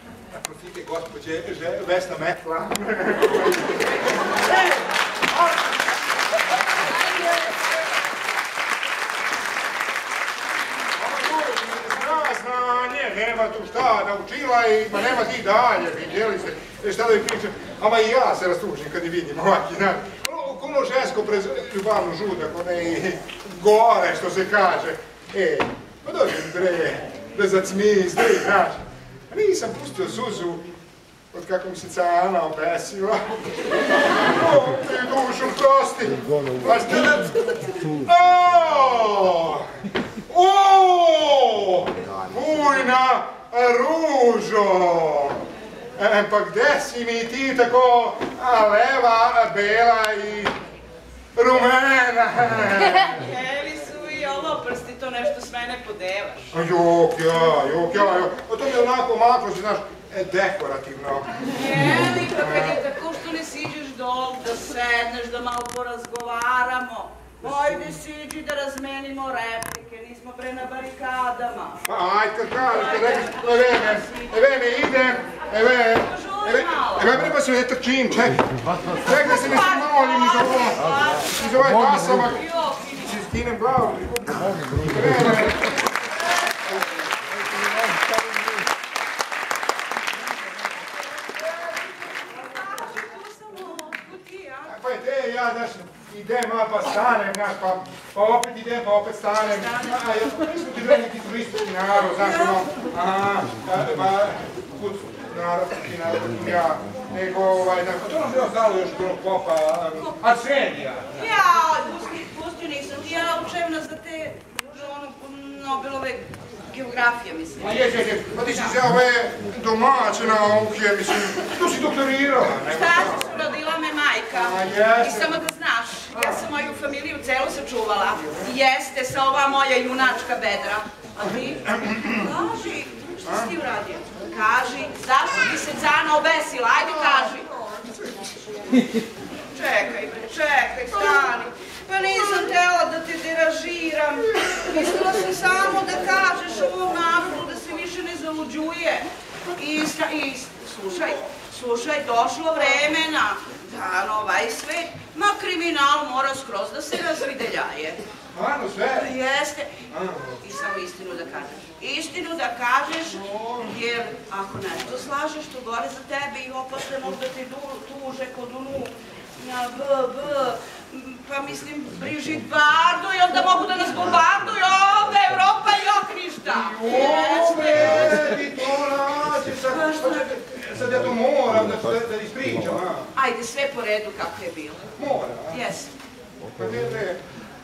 Prostite, gospođe, Vesna Metla. e, nema tu šta, naučila i ma nema ti dalje, vidjeli se, e, šta da mi pričam, ama i ja se rastužim kad je vidim ovaki, znaš, ono žensko prez ljubavnu žudak, one gore, što se kaže, e, pa dođe bre, bre, bez zacmizde, znaš, a nisam pustio suzu, od kako mi se cana obesila. O, ti dušu prosti. Pa ste da... O! O! Bujna ružo! E, pa gde si mi ti tako leva, bela i rumena? Evi su i ovo prsti, to nešto s mene podevaš. Jok, ja, jok, ja, jok. A to mi je onako makro, znaš, e, dekorativno. Jeli, pa kad je tako što ne siđeš dol, da sedneš, da malo porazgovaramo. Hajde siđi da razmenimo replike, nismo pre na barikadama. Pa ajde, kažete, rekli, evene, evene, idem, evene, evene, treba se ne trčim. Čekaj se ne se molim iz ovo, iz ovaj pasamak. Si skinem glavu. Evene. Pa je, ja, znaš, idem, pa stanem, znaš, pa, pa opet idem, pa opet stanem. A, ja, pa nismo ti neki turistički narod, znaš, ono, aha, pa, kut narodski narod, ja, nego, ovaj, znaš, pa to nam je ostalo još ono popa, Arsenija. Ja, pusti, pusti, nisam ti ja učevna za te, ono, Nobelove geografije, mislim. Ma je, je, je, pa ti si se ove domaće nauke, mislim, tu si doktorirala. Šta si su rodila me majka? A, jeste. I samo da znaš, ja sam moju familiju celu sačuvala. Jeste sa ova moja junačka bedra. A ti? Kaži, šta si ti uradio? Kaži, zašto bi se cana obesila? Ajde, kaži. Čekaj, bre, čekaj, stani. Pa nisam tela da te deražiram. Mislila sam samo da kažeš ovom narodu da se više ne zaluđuje. I, i slušaj, slušaj, došlo vremena da ovaj svet, ma kriminal mora skroz da se razvideljaje. Ano, sve? Jeste. I samo istinu da kažeš. Istinu da kažeš, jer ako nešto slažeš, to gore za tebe i opasne možda te tuže kod unu na B, B, pa mislim, Brigitte Bardo i onda mogu da nas bombarduju ovde, Evropa i okrišta. Ove, ti to nađe, sad, sad ja to moram da, da ispričam, a? Ajde, sve po redu kako je bilo. Mora, a? Jes. Pa ne,